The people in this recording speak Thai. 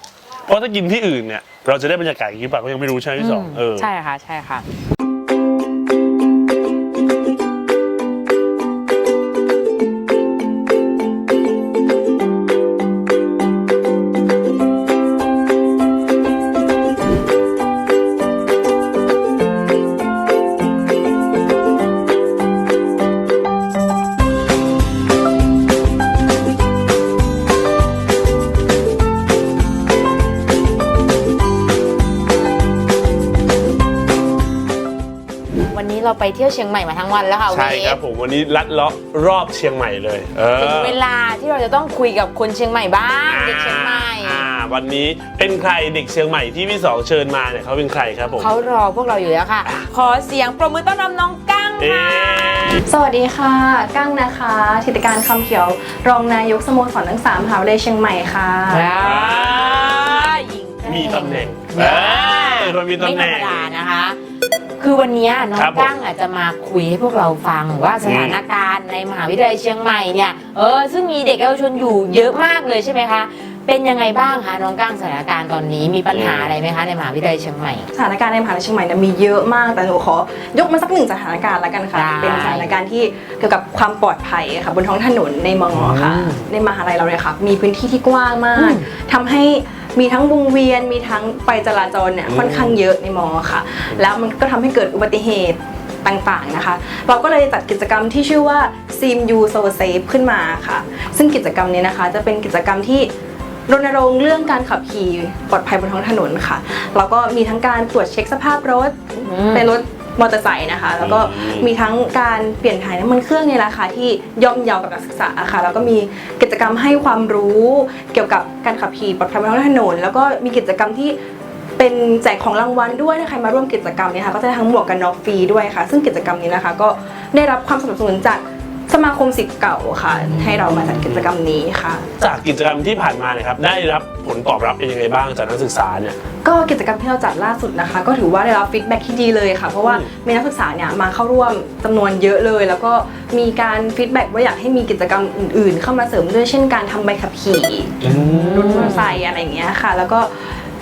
เพราะถ้ากินที่อื่นเนี่ย เราจะได้บรรยากาศอย่างนี้ป่ะก็ยังไม่รู้ใช่ไหมพี่สองเออ ใช่ค่ะใช่ค่ะ ไปเที่ยวเชียงใหม่มาทั้งวันแล้วค่ะใช่เวฟครับผมวันนี้ลัดเลาะรอบเชียงใหม่เลยเออถึงเวลาที่เราจะต้องคุยกับคนเชียงใหม่บ้างเด็กเชียงใหม่อ่าวันนี้เป็นใครเด็กเชียงใหม่ที่พี่สองเชิญมาเนี่ยเขาเป็นใครครับผมเขารอพวกเราอยู่แล้วค่ะ ขอเสียงปรบมือต้อนรับน้องกั้งเอ๊ค่ะะสวัสดีค่ะ กั้งนะคะธิติการคำเขียว รองนายกสโมสรทั้งสามมหาวิทยาลัยเชียงใหม่ค่ะหญิงมีตำแหน่งเออเรามีตำแหน่งไม่ธรรมดานะคะ คือวันนี้น้องครับผมกั้งอาจจะมาคุยให้พวกเราฟังว่าสถานการณ์ในมหาวิทยาลัยเชียงใหม่เนี่ยเออซึ่งมีเด็กเยาวชนอยู่เยอะมากเลยใช่ไหมคะ เป็นยังไงบ้างคะน้องกั้งสถานการณ์ตอนนี้มีปัญหาอะไรไหมคะในมหาวิทยาลัยเชียงใหม่ สถานการณ์ในมหาวิทยาลัยเชียงใหม่เนี่ยมีเยอะมากแต่หนูขอยกมาสักหนึ่งสถานการณ์แล้วกันค่ะ ได้เป็นสถานการณ์ที่เกี่ยวกับความปลอดภัยค่ะบนท้องถนนในมอค่ะ อืมในมหาลัยเราเนี่ยค่ะมีพื้นที่ที่กว้างมาอืกม ทำให้มีทั้งวงเวียนมีทั้งไฟจราจรเนี่ยอืม ค่อนข้างเยอะในมอค่ะ แล้วมันก็ทำให้เกิดอุบัติเหตุต่างๆนะคะ เราก็เลยจัดกิจกรรมที่ชื่อว่า Sim You So Safe ขึ้นมาค่ะ ซึ่งกิจกรรมนี้นะคะ จะเป็นกิจกรรมที่ รณรงค์เรื่องการขับขี่ปลอดภัยบนท้องถนนค่ะ แล้วก็มีทั้งการตรวจเช็คสภาพรถมเป็นรถมอเตอร์ไซค์นะคะ แล้วก็อืมมีทั้งการเปลี่ยนถ่ายน้ำมันเครื่องในราคาที่ย่อมเยากับนักศึกษาค่ะ แล้วก็มีกิจกรรมให้ความรู้เกี่ยวกับการขับขี่ปลอดภัยบนท้องถนน แล้วก็มีกิจกรรมที่เป็นแจกของรางวัลด้วยถ้าใครมาร่วมกิจกรรมนี้ค่ะก็จะได้ทั้งหมวกกันน็อกฟรีด้วยค่ะ ซึ่งกิจกรรมนี้นะคะ ก็ได้รับความสนับสนุนจาก สมาคมสิทธิ์เก่าค่ะ ให้เรามาจัดกิจกรรมนี้ค่ะ จากกิจกรรมที่ผ่านมาเนี่ยครับได้รับผลตอบรับเป็นยังไงบ้างจากนักศึกษาเนี่ย ก็กิจกรรมที่เราจัดล่าสุดนะคะ ก็ถือว่าได้รับฟีดแบ็กที่ดีเลยค่ะ เพราะว่าอืมมีนักศึกษาเนี่ยมาเข้าร่วมจำนวนเยอะเลย แล้วก็มีการฟีดแบ็กว่าอยากให้มีกิจกรรมอื่น ๆ เข้ามาเสริมด้วยเช่นการทำใบขับขี่รถมอเตอร์ไซค์อะไรอย่างเงี้ยค่ะ แล้วก็